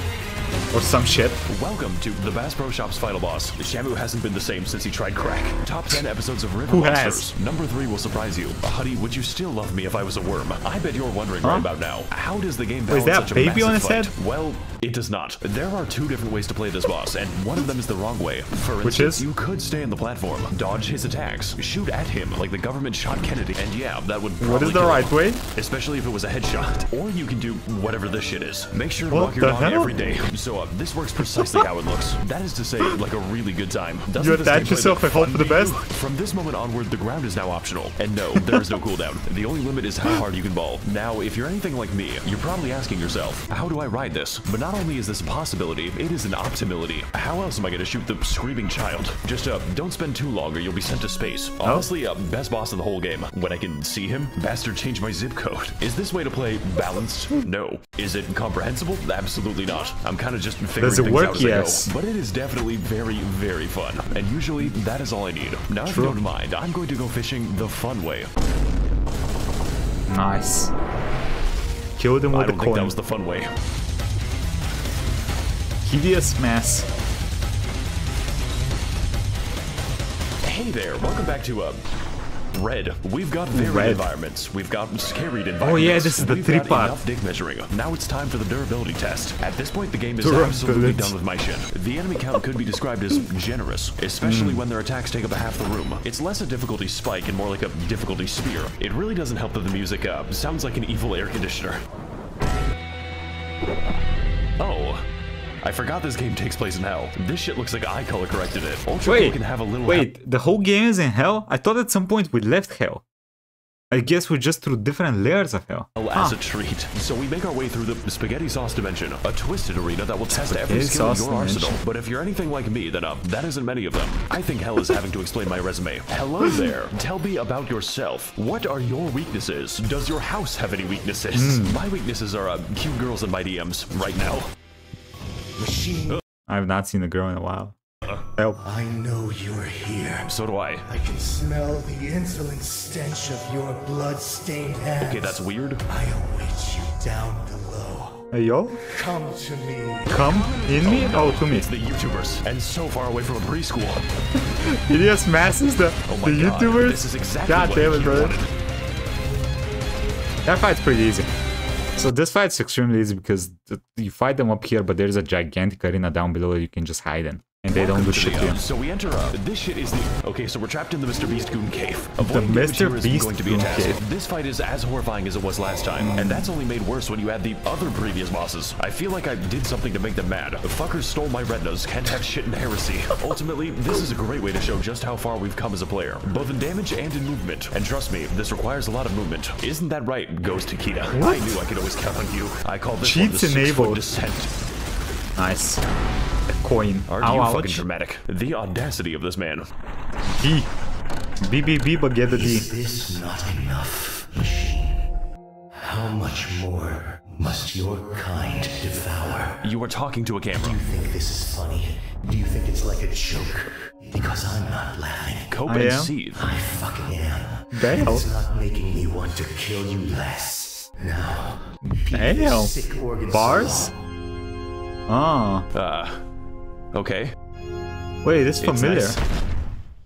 Or some shit. Welcome to the Bass Pro Shop's final boss. Shamu hasn't been the same since he tried crack. Top 10 episodes of River Who Monsters. has? Number 3 will surprise you. Honey, would you still love me if I was a worm? I bet you're wondering Huh? right about now. How does the game Wait, is balance that such a baby on his fight? head? Well, it does not. There are two different ways to play this boss, and one of them is the wrong way. For Which instance, is? you could stay on the platform, dodge his attacks, shoot at him like the government shot Kennedy, and yeah, that would What is the right him. way? Especially if it was a headshot. Or you can do whatever this shit is. Make sure to What walk your dog hell? every day. So this works precisely how it looks. That is to say, like a really good time. Doesn't You attach yourself and hope for the best? From this moment onward, the ground is now optional. And no, there is no cooldown. The only limit is how hard you can ball. Now, if you're anything like me, you're probably asking yourself, how do I ride this? But not only is this a possibility, it is an optimility. How else am I going to shoot the screaming child? Just uh, don't spend too long or you'll be sent to space. Honestly, uh, best boss of the whole game. When I can see him, bastard changed my zip code. Is this way to play balanced? No. Is it comprehensible? Absolutely not. I'm kind of just figuring Does it things work? out as Yes. I go. But it is definitely very, very fun. And usually, that is all I need. Now, if you don't mind, I'm going to go fishing the fun way. Nice. Killed him I with a don't think that was the fun way. Hideous mess. Hey there, welcome back to, uh, Red. We've got varied Red. environments. We've got scaried environments. Oh, yeah, this is the We've three part. enough dig measuring. Now it's time for the durability test. At this point, the game is absolutely done with my shit. The enemy count could be described as generous, especially when their attacks take up a half the room. It's less a difficulty spike and more like a difficulty spear. It really doesn't help that the music uh, sounds like an evil air conditioner. Oh. I forgot this game takes place in hell. This shit looks like I color corrected it. Ultra Wait, can have a little wait, the whole game is in hell? I thought at some point we left hell. I guess we're just through different layers of hell. as a treat. So we make our way through the spaghetti sauce dimension, a twisted arena that will test every skill in your arsenal. But if you're anything like me, then uh, that isn't many of them. I think hell is having to explain my resume. Hello there. Tell me about yourself. What are your weaknesses? Does your house have any weaknesses? Hmm. My weaknesses are uh, cute girls in my DMs right now. Machine, I've not seen the girl in a while. Help. I know you're here. So do I. I can smell the insolent stench of your blood-stained hands. Okay, that's weird. I await you down below. Hey, yo, Come to me. come in me? Oh, to me. It's the YouTubers, and so far away from a preschool. He just masses the, Oh my the god, YouTubers. this is exactly God what damn it, you brother. wanted. That fight's pretty easy. So this fight's extremely easy because you fight them up here, but there's a gigantic arena down below you can just hide in. And they don't do shit to you. So we enter. Uh, this shit is the. Okay, so we're trapped in the Mr. Beast Goon Cave. The Avoiding Mr. Beast going to be a Goon task. Cave. This fight is as horrifying as it was last time, and that's only made worse when you add the other previous bosses. I feel like I did something to make them mad. The fuckers stole my retinas. Can't have shit in heresy. Ultimately, this is a great way to show just how far we've come as a player, both in damage and in movement. And trust me, this requires a lot of movement. Isn't that right, Ghost Takeda? I knew I could always count on you. I call this one the Cheats enabled. descent. Nice. A coin. Are Ow, you ouch. fucking dramatic? The audacity of this man. D. B, B, B, but get the D. Is this not enough, machine? How much more must your kind devour? You are talking to a camera. Do you think this is funny? Do you think it's like a joke? Because I'm not laughing. Cope I and am? seethe. I fucking am. Damn. It's not making me want to kill you less. Now, Damn. sick organ Bars? so Ah. Uh, okay. Wait, this It's familiar. nice.